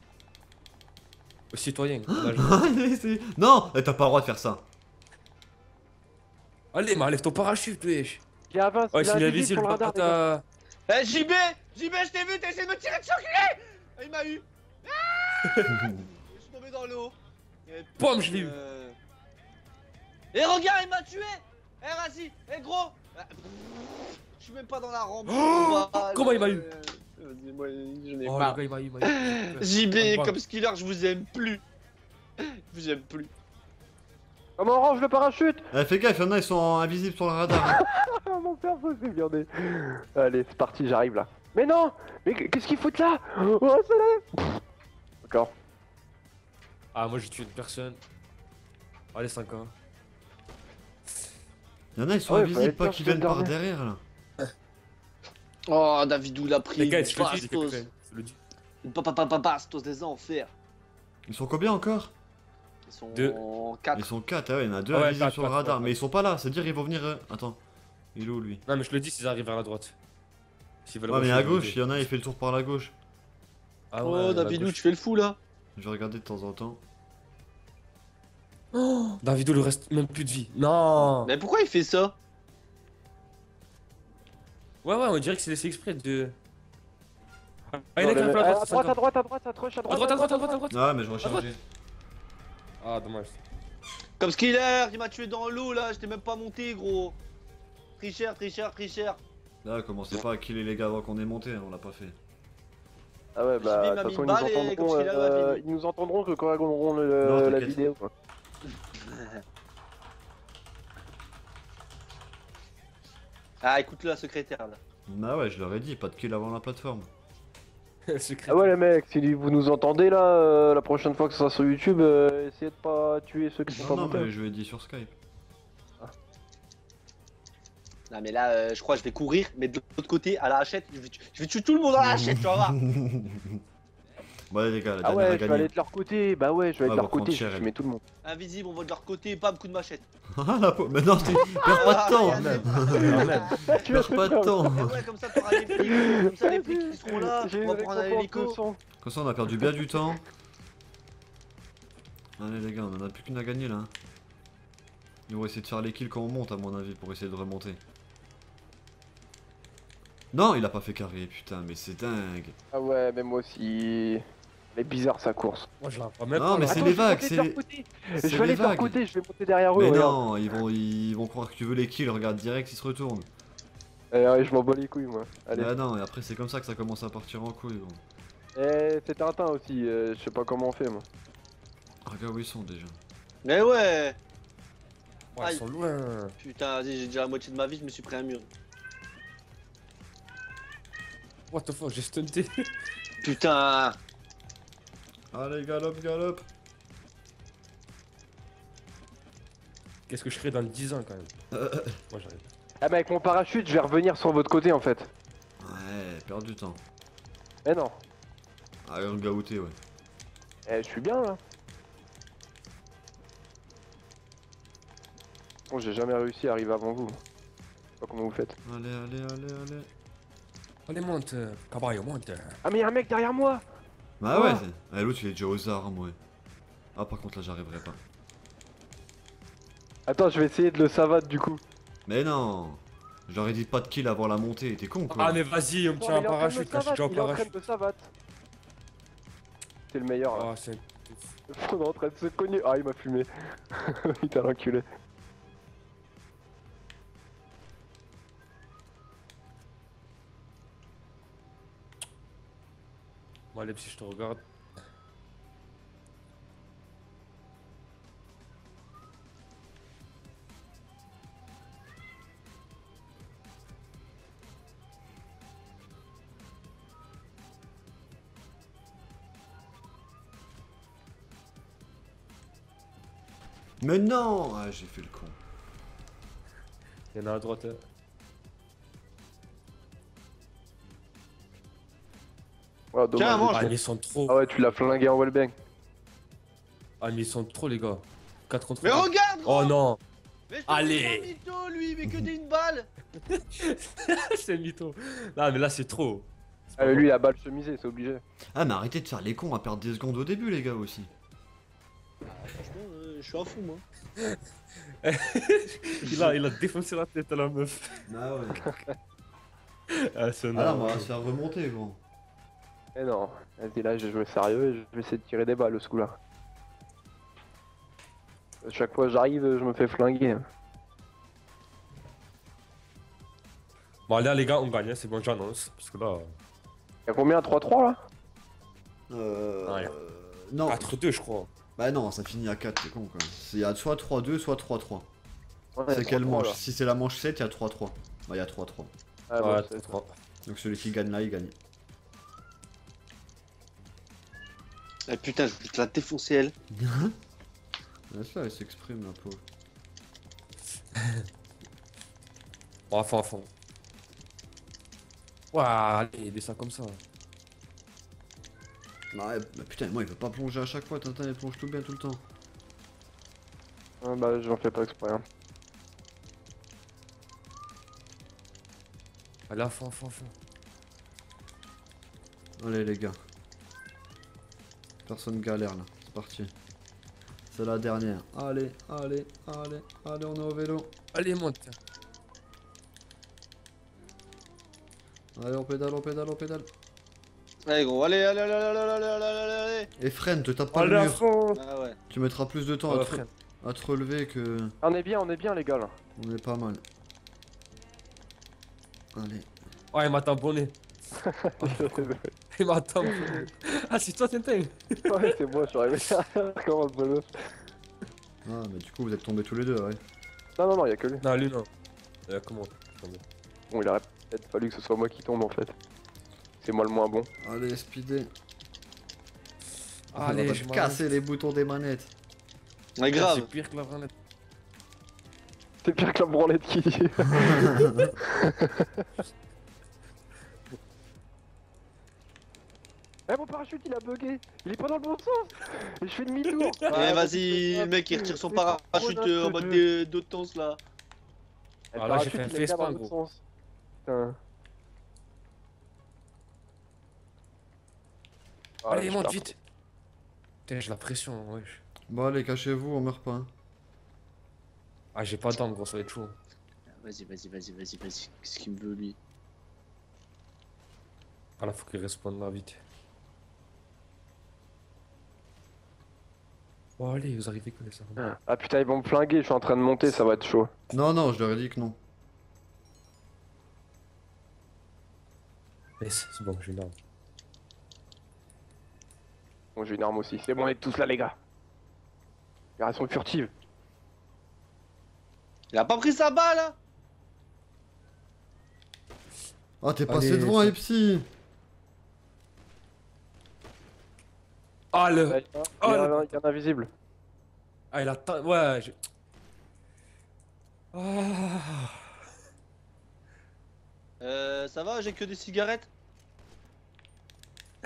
Au citoyen. C'est- non Eh, T'as pas le droit de faire ça. Allez, mais enlève ton parachute, wesh. Il y a 20, Ouais, il a s'il est un invisible, sur le par radar. les gars. ta. Eh JB JB, je t'ai vu, t'as essayé de me tirer dessus, enculé Ah, Il m'a eu Ah Je suis tombé dans l'eau. Et Pomme, je l'ai eu. Et regarde, il m'a tué Eh vas-y, eh gros Ah, Je suis même pas dans la rampe. Oh Comment il m'a eu Vas-y, moi, je n'ai Oh, pas. le gars, il m'a eu, il m'a eu. JB, Pomme. comme skiller, je vous aime plus. Je vous aime plus. Comment on range le parachute Eh, fais gaffe, y'en a, ils sont invisibles sur le radar. Ah, perso s'est viandé. Allez, c'est parti, j'arrive là. Mais non Mais qu'est-ce qu'ils foutent là? Oh, c'est là D'accord. Ah, moi j'ai tué une personne. Allez, 5 ans. Y'en a, ils sont Ouais, invisibles, pas qu'ils viennent par derrière là. Oh, Davidou l'a pris? Les gars, je le dis, je le dis. Papa, papa, bastos des enfers. Ils sont combien encore? Ils sont Deux. 4. Ils sont 4, ah ouais, il y en a 2 Ah ouais, invisibles sur le quatre, radar, ouais, mais ils sont pas là, c'est-à-dire ils vont venir. euh, Attends, il est où lui Non, mais je le dis s'ils arrivent vers la droite. S'ils veulent Ouais, mais à gauche, il y en a, il fait le tour par la gauche. Ah Oh, ouais, Davidou, tu fais le fou là. Je vais regarder de temps en temps. Davidou, il lui reste même plus de vie. Non Mais pourquoi il fait ça Ouais, ouais, on dirait que c'est laissé exprès de. Ah, il y Non, en a arrivent mecs- à droite, droite, à 50. droite, à droite, à droite, à À droite. droite, à droite, à droite, à droite. Ah, mais je rechargeais. Ah, dommage. Comme skiller, il m'a tué dans l'eau là, j'étais même pas monté gros. Tricheur, tricheur, tricheur. Là, commencez pas à killer les gars avant qu'on ait monté, hein, on l'a pas fait. Ah ouais, bah, de toute façon, ils nous et entendront, euh, ils nous entendront que quand ils auront le- Non, la vidéo. Quoi. Ah, écoute la secrétaire là. Bah ouais, je leur ai dit, pas de kill avant la plateforme. Ah ouais, les mecs, si vous nous entendez là, euh, la prochaine fois que ce sera sur YouTube, euh, essayez de pas tuer ceux qui sont Non, pas non, montés. mais je lui ai dit sur Skype. Non mais là, euh, je crois que je vais courir, mais de l'autre côté, à la hachette, je vais, tu- je vais tuer tout le monde à la hachette, tu vas voir. Bon, allez, les gars, la Ah dernière ouais, je vais aller de leur côté, bah ouais, je vais aller de leur côté, cher, je mets tout le monde. Invisible, on va de leur côté, bam, coup de machette. Ah la peau, mais non, t'es- perds pas de temps Ah, regardez. Quand même. Perds pas de temps ouais, comme ça, t'auras les flics, comme ça, les flics qui seront là, on va prendre un hélico. Comme ça, on a perdu bien du temps. Allez, les gars, on en a plus qu'une à gagner là. hein. Ils vont essayer de faire les kills quand on monte, à mon avis, pour essayer de remonter. Non, il a pas fait carré, putain, mais c'est dingue. Ah ouais, mais moi aussi. Elle est bizarre sa course. Moi, je la vois même Non, pas. mais c'est les vagues, c'est les- Je vais aller les de leur côté, je vais monter derrière eux. Mais regarde. non, ils vont, ils vont croire que tu veux les kills, regarde direct, ils se retournent. Allez, allez, je m'en bats les couilles moi. Allez. Ah non, et après c'est comme ça que ça commence à partir en couille. Bon. Eh, c'est Tintin aussi, euh, je sais pas comment on fait moi. Ah, regarde où ils sont déjà. Mais ouais Ouais, ils sont loin. Putain, vas-y, j'ai déjà la moitié de ma vie, je me suis pris un mur. What the fuck, j'ai stunté. Putain Allez, galope, galope. Qu'est-ce que je ferais dans le 10 ans quand même Euh, Moi, j'arrive. Ah, mais avec mon parachute, je vais revenir sur votre côté en fait. Ouais, perdre du temps. Eh non. Ah, le gaouté, ouais. Eh, je suis bien là. Bon, j'ai jamais réussi à arriver avant vous. Je sais pas comment vous faites. Allez, allez, allez, allez. Allez, monte. euh, Caballo, monte. Ah, mais y'a un mec derrière moi Bah ouais, Ah. ah, l'autre il est déjà aux armes, ouais. Ah, par contre là, j'arriverai pas. Attends, je vais essayer de le savate du coup. Mais non J'aurais dit pas de kill avant la montée, t'es con quoi. Ah, mais vas-y, on me tient un il parachute là, je suis déjà en il est en train parachute. de me savate. C'est le meilleur là. Oh, c'est. On est en train de se cogner. Ah, il m'a fumé. Putain, l'enculé. Si je te regarde. Mais non Ah, j'ai fait le con. Il y en a à droite. hein. Ouais, dommage. Tiens, mange. Ah, mais ils sont trop. Ah ouais, tu l'as flingué en wellbang. Ah, mais ils sont trop, les gars. 4 contre Mais 1. regarde gros Oh non Mais je te Allez. dis pas mytho, lui, mais que t'es une balle C'est mytho. Non, mais là, c'est trop. Ah, mais lui, la balle chemisée, c'est obligé. Ah, mais arrêtez de faire les cons à perdre des secondes au début, les gars aussi. Franchement, euh, je suis à fond, moi. il, a, il a défoncé la tête à la meuf. Ah ouais. Ah, c'est Ah on va se faire remonter, gros. Mais non, vas-y là, j'ai joué sérieux et je vais essayer de tirer des balles ce coup-là. À chaque fois que j'arrive, je me fais flinguer. Bon, là, les gars, on gagne, hein, c'est bon, j'annonce. Parce que là, Y'a combien? 3-3 là? Euh. Ah, non. 4-2, je crois. Bah non, ça finit à 4, c'est con quoi. Il y a soit 3-2, soit 3-3. Ouais, c'est quelle 3-3, manche? là. Si c'est la manche 7, il y a 3-3. Bah il y a 3-3. Ah, ouais, bon, c'est- 3 Donc celui qui gagne là, il gagne. Ah putain, je vais te la défoncer elle. Laisse-la, elle s'exprime la pauvre. Bon, à fond, à fond. Ouais, allez, descends comme ça. Bah, ouais, bah putain, moi il veut pas plonger à chaque fois, Tintin il plonge tout bien tout le temps. Ouais, bah j'en fais pas exprès. Hein. Allez, à fond, à fond, à fond. Allez les gars. Personne galère là, c'est parti. C'est la dernière. Allez, allez, allez, allez, on est au vélo. Allez, monte. Allez, on pédale, on pédale, on pédale. Allez gros, allez, allez, allez, allez, allez, allez, allez, allez. Et freine, te tape pas Allez, le mur. Ah ouais. Tu mettras plus de temps à, te, frère. à te relever que. On est bien, on est bien les gars là. On est pas mal. Allez. Ouais, il m'a tamponné. Il m'a. Ah, c'est toi, Tintin. ouais, c'est moi, je suis arrivé Comment bonhomme Ah, mais du coup, vous êtes tombés tous les deux, ouais. Non, non, non, y'a que lui. Non, lui, non. Euh, comment Bon, il aurait peut-être fallu que ce soit moi qui tombe en fait. C'est moi le moins bon. Allez, speedé. Allez, je casser les boutons des manettes. Grave. C'est pire que la branlette. C'est pire que la branlette qui dit. Eh mon parachute il a bugué Il est pas dans le bon sens Et je fais demi-tour Ouais, vas-y, le mec il retire son parachute euh, en mode d'autance là. Eh, Ah, là, j'ai fait un l'autre gros. sens. Putain. Ah, Allez, monte vite. Putain, j'ai la pression, wesh. Bon, allez, cachez-vous, on meurt pas. hein. Ah, j'ai pas d'armes, gros, ça va être chaud. Vas-y, vas-y, vas-y, vas-y, vas-y. Qu'est-ce qu'il me veut lui? Ah là, faut qu'il respawn là, vite. Bon, allez, vous arrivez que les armes. Ah putain, ils vont me flinguer, je suis en train de monter, ça va être chaud. Non, non, je leur ai dit que non. Laisse, c'est bon, j'ai une arme. Bon, j'ai une arme aussi. C'est bon, on est tous là, les gars. Opération furtive. Il a pas pris sa balle hein Ah, t'es passé devant, Epsi Ah, le. Ouais, Il y en a- Oh, il y le- a- il y en a invisible. Ah, il a. ta- Ouais, j'ai. Ah. Euh, ça va, j'ai que des cigarettes?